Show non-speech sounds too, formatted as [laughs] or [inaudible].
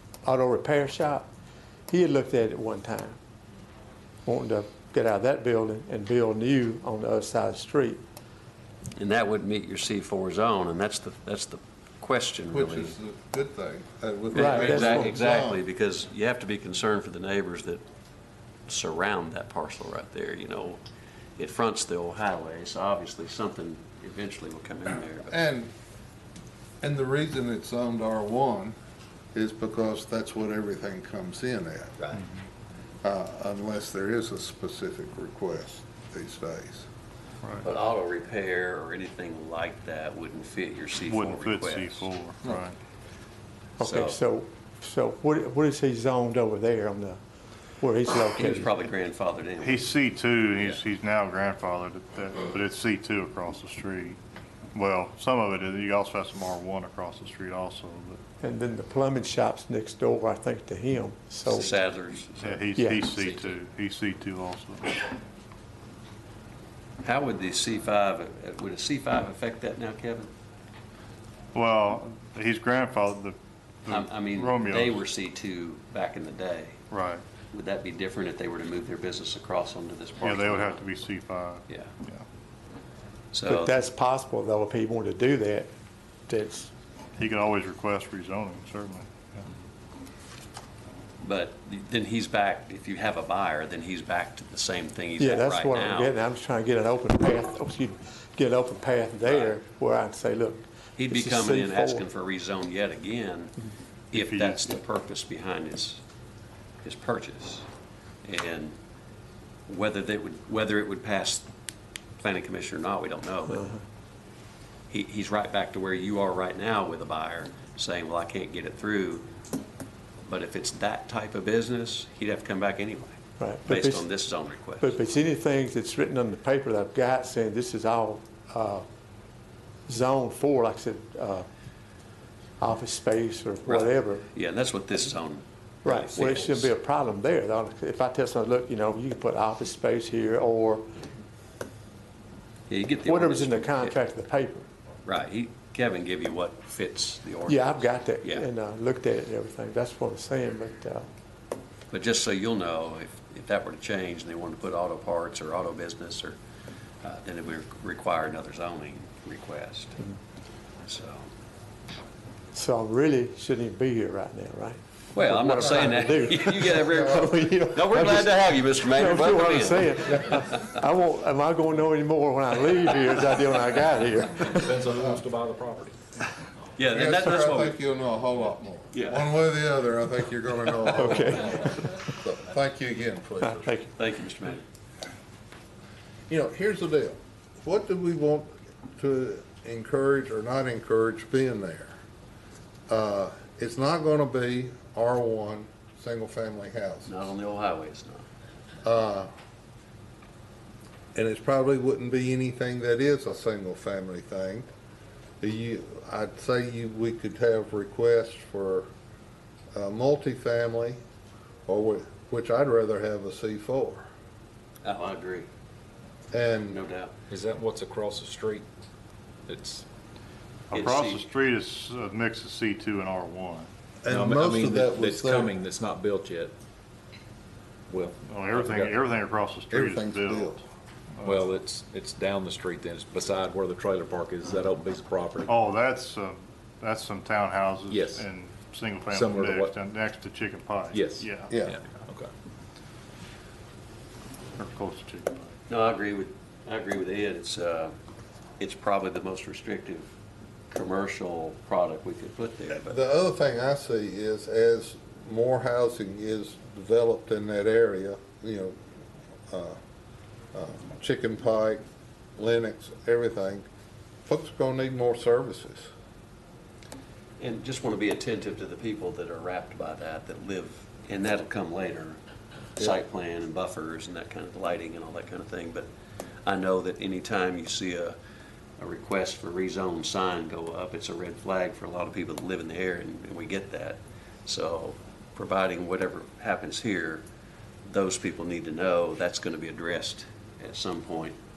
Auto Repair Shop. He had looked at it one time, wanting to get out of that building and build new on the other side of the street. And that would meet your C4 zone, and that's the, that's the question, Which really. is a good thing. uh, with the Right, that's Exac- what- residential Exactly, zone. because you have to be concerned for the neighbors that surround that parcel right there, you know. It fronts the old highway, so obviously something eventually will come in there. but- And, and the reason it's zoned R1 is because that's what everything comes in at. Right. Unless there is a specific request these days. But auto repair or anything like that wouldn't fit your C4 Wouldn't fit request. C4, right. Okay, So- so, so what, what is he zoned over there on the, where he's He was located? probably grandfathered in. He's C2, and he's, he's now grandfathered at that, but it's C2 across the street. Well, some of it is, you also have some R1 across the street also, but And then the plumbing shop's next door, I think, to him, so. Sadler's. yeah, he's, Yeah. he's C2, he's C2 also. How would the C5, uh, would a C5 affect that now, Kevin? Well, he's grandfathered, the- I I the mean, they were Hmm. Romeo's, C2 back in the day. right. Would that be different if they were to move their business across onto this parcel? Yeah, they would have to be C5. Yeah, Yeah. so, But that's possible, though, if he wanted to do that, that's, He can always request rezoning, certainly. but then he's back, if you have a buyer, then he's back to the same thing he's yeah, at that's right what I'm getting, now. at. I'm just trying to get an open path, oh, excuse me, get an open path there where I can say, look. He'd be this is coming in C4. asking for a rezone yet again, if If he- that's the purpose behind his, his purchase. And whether they would, whether it would pass planning commission or not, we don't know, Uh-huh. but he, he's right back to where you are right now with a buyer, saying, well, I can't get it through. But if it's that type of business, he'd have to come back anyway, Right, but based this- on this zone request. But if it's anything that's written on the paper that I've got saying this is all uh, zone four, like I said, uh, office space or Right. whatever. Yeah, and that's what this zone. really Right, well, it shouldn't be a fits. problem there. though. If I tell someone, look, you know, you can put office space here or Yeah, you get the. whatever's in the ordinance. Yeah. contract of the paper. Right, he, Kevin give you what fits the ordinance. Yeah, I've got that Yeah. and uh, looked at it and everything. That's what I'm saying, but uh, But just so you'll know, if, if that were to change and they wanted to put auto parts or auto business or, uh, then it would require another zoning request. Mm-hmm. So, so I really shouldn't even be here right now, right? well, I'm not What am saying I that. gonna [laughs] You do? get [laughs] every, No, you know, [laughs] no, we're I'm glad just- to have you, Mr. Mayor. That's what Welcome I'm in. saying. I won't, am I going to know any more when I leave here as I did when I got here? [laughs] Depends on who wants to buy the property. Yeah, and Yes, that- that's sir, I what, think you'll know a whole lot more. Yeah. One way or the other, I think you're going to know a whole lot [laughs] more. Okay. So, Thank you again, [laughs] please. Thank you. we- thank you, Mr. Mayor. You know, here's the deal. What do we want to encourage or not encourage being there? Uh, It's not going to be R1, single-family house. Not on the old highways, no. And it probably wouldn't be anything that is a single-family thing. You, I'd say you, we could have requests for uh, multifamily, or wh- which I'd rather have a C4. Oh, I agree, And no doubt. Is that what's across the street? It's, It's Across C- the street is a mix of C2 and R1. I and mean- I most mean, of that was that's there. coming, that's not built yet. Well, Well, Oh, everything, everything across the street is Everything's built. built. well, it's, it's down the street then, it's beside where the trailer park is, that open piece of property. Oh, that's, uh, that's some townhouses. Yes. And single-family Similar to next, what- and next to Chicken Pie. Yes. Yeah. Yeah. Okay. Or close to Chicken Pie. No, I agree with, I agree with Ed. It's, uh, it's probably the most restrictive commercial product we could put there, but The other thing I see is as more housing is developed in that area, you know, uh, uh, Chicken Pike, Lennox, everything, folks are gonna need more services. And just want to be attentive to the people that are wrapped by that, that live, and that'll come later, site plan and buffers and that kind of lighting and all that kind of thing. But I know that anytime you see a, a request for rezone sign go up, it's a red flag for a lot of people that live in the area, and and we get that. So providing whatever happens here, those people need to know that's going to be addressed at some point